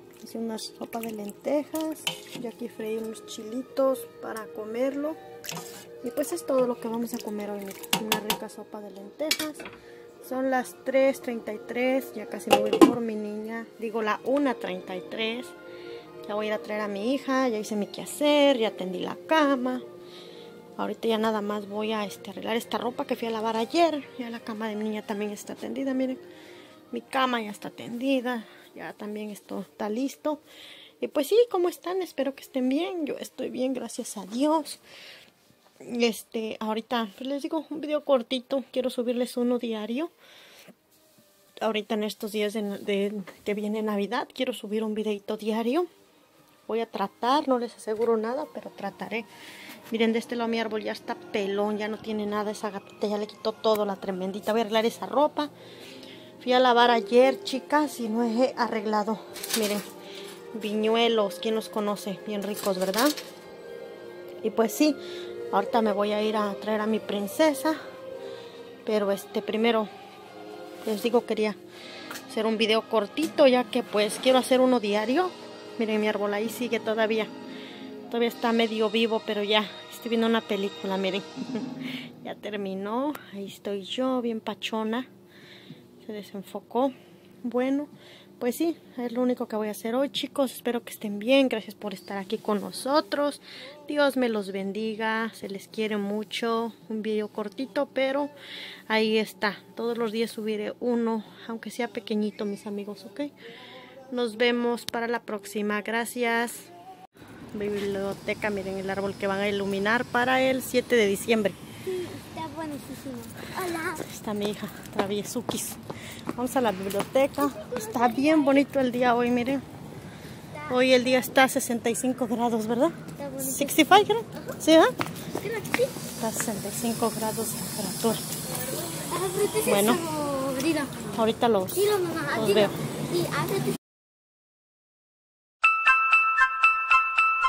Hice una sopa de lentejas. Yo aquí freí unos chilitos para comerlo. Y pues es todo lo que vamos a comer hoy. Una rica sopa de lentejas. Son las 3.33. Ya casi me voy por mi niña. Digo la 1.33. Ya voy a ir a traer a mi hija. Ya hice mi quehacer. Ya tendí la cama. Ahorita ya nada más voy a este, arreglar esta ropa que fui a lavar ayer. Ya la cama de mi niña también está tendida, miren. Mi cama ya está tendida. Ya también esto está listo. Y pues sí, ¿cómo están? Espero que estén bien. Yo estoy bien, gracias a Dios. Este, ahorita pues les digo un video cortito. Quiero subirles uno diario. Ahorita en estos días de, que viene Navidad, quiero subir un videito diario. Voy a tratar, no les aseguro nada, pero trataré. Miren, de este lado mi árbol ya está pelón, ya no tiene nada. Esa gatita ya le quitó todo, la tremendita. Voy a arreglar esa ropa. Fui a lavar ayer, chicas, y no he arreglado. Miren, viñuelos, ¿quién los conoce? Bien ricos, ¿verdad? Y pues sí, ahorita me voy a ir a traer a mi princesa. Pero este, primero, les digo, quería hacer un video cortito, ya que pues quiero hacer uno diario. Miren, mi árbol ahí sigue todavía. Todavía está medio vivo, pero ya estoy viendo una película, miren. ya terminó. Ahí estoy yo, bien pachona. Se desenfocó. Bueno, pues sí, es lo único que voy a hacer hoy, chicos. Espero que estén bien. Gracias por estar aquí con nosotros. Dios me los bendiga. Se les quiere mucho. Un video cortito, pero ahí está. Todos los días subiré uno, aunque sea pequeñito, mis amigos, ¿ok? Nos vemos para la próxima. Gracias biblioteca, miren el árbol que van a iluminar para el 7 de diciembre. Sí, está buenísimo. Hola. Está mi hija, Traviesukis. Vamos a la biblioteca. Está bien bonito el día hoy, miren. Hoy el día está a 65 grados, ¿verdad? Está bonito. 65 grados. ¿Sí, Creo que sí. Está a 65 grados de temperatura. Ábrete Bueno. Ahorita los, los veo.